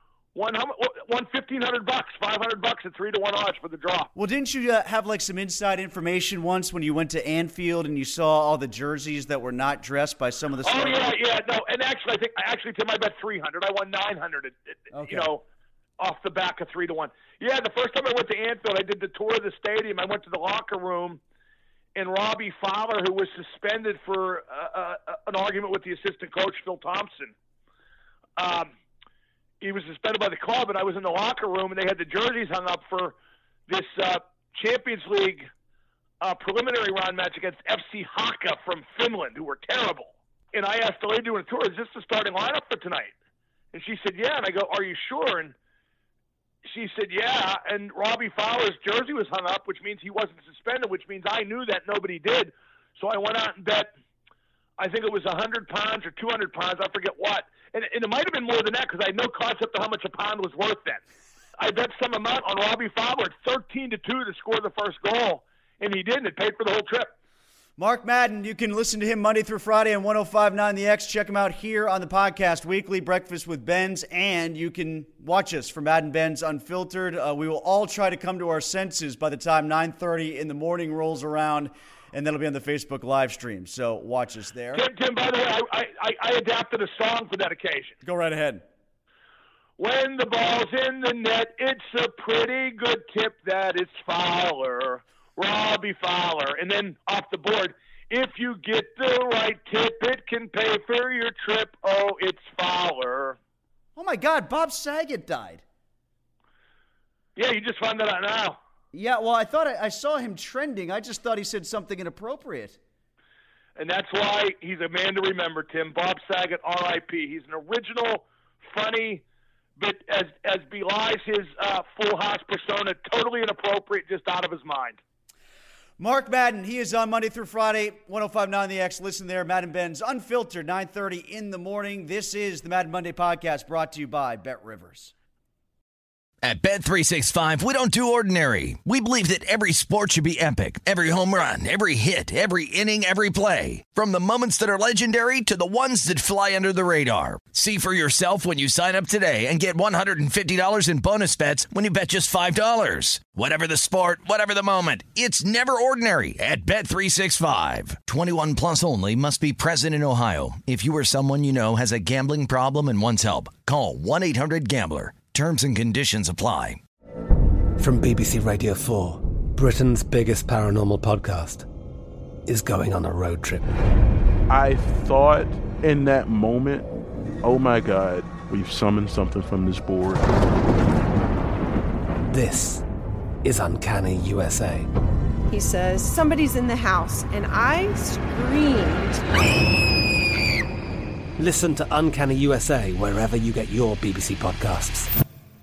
won how? Won fifteen hundred bucks, five hundred bucks at three to one odds for the draw. Well, didn't you uh, have like some inside information once when you went to Anfield and you saw all the jerseys that were not dressed by some of the? Oh yeah, yeah, no, and actually, I think actually Tim, I bet three hundred. I won nine hundred. Okay. You know, off the back of three to one. Yeah, the first time I went to Anfield, I did the tour of the stadium. I went to the locker room. And Robbie Fowler, who was suspended for uh, uh, an argument with the assistant coach Phil Thompson, um, he was suspended by the club, and I was in the locker room, and they had the jerseys hung up for this uh, Champions League uh, preliminary round match against FC Haka from Finland, who were terrible. And I asked the lady doing the tour, "Is this the starting lineup for tonight?" And she said, "Yeah." And I go, "Are you sure?" And she said, "Yeah." And Robbie Fowler's jersey was hung up, which means he wasn't suspended, which means I knew that nobody did. So I went out and bet. I think it was a hundred pounds or two hundred pounds. I forget what and, and it might have been more than that because I had no concept of how much a pound was worth then. I bet some amount on Robbie Fowler at 13 to 2 to score the first goal, and he didn't. It paid for the whole trip. Mark Madden, you can listen to him Monday through Friday on 1059 The X. Check him out here on the podcast weekly, Breakfast with Benz, and you can watch us for Madden Benz Unfiltered. Uh, we will all try to come to our senses by the time 9:30 in the morning rolls around and that'll be on the Facebook live stream. So watch us there. Tim, Tim by the way, I, I, I adapted a song for that occasion. Go right ahead. When the ball's in the net, it's a pretty good tip that it's Fowler, Robbie Fowler. And then off the board, if you get the right tip, it can pay for your trip. Oh, it's Fowler. Oh my God, Bob Saget died. Yeah, you just found that out now. Yeah, well, I thought I, I saw him trending. I just thought he said something inappropriate. And that's why he's a man to remember, Tim. Bob Saget, R.I.P. He's an original, funny, but as as belies his uh, full house persona, totally inappropriate, just out of his mind. Mark Madden, he is on Monday through Friday, 1059 The X. Listen there, Madden Benz, unfiltered, 9.30 in the morning. This is the Madden Monday podcast brought to you by Bet Rivers. At Bet365, we don't do ordinary. We believe that every sport should be epic. Every home run, every hit, every inning, every play. From the moments that are legendary to the ones that fly under the radar. See for yourself when you sign up today and get $150 in bonus bets when you bet just $5. Whatever the sport, whatever the moment, it's never ordinary at Bet365. 21 plus only must be present in Ohio. If you or someone you know has a gambling problem and wants help, call 1-800-GAMBLER. Terms and conditions apply. From BBC Radio 4, Britain's biggest paranormal podcast is going on a road trip. I thought in that moment, oh my God, we've summoned something from this board. This is Uncanny USA. He says, Somebody's in the house, and I screamed. Listen to Uncanny USA wherever you get your BBC podcasts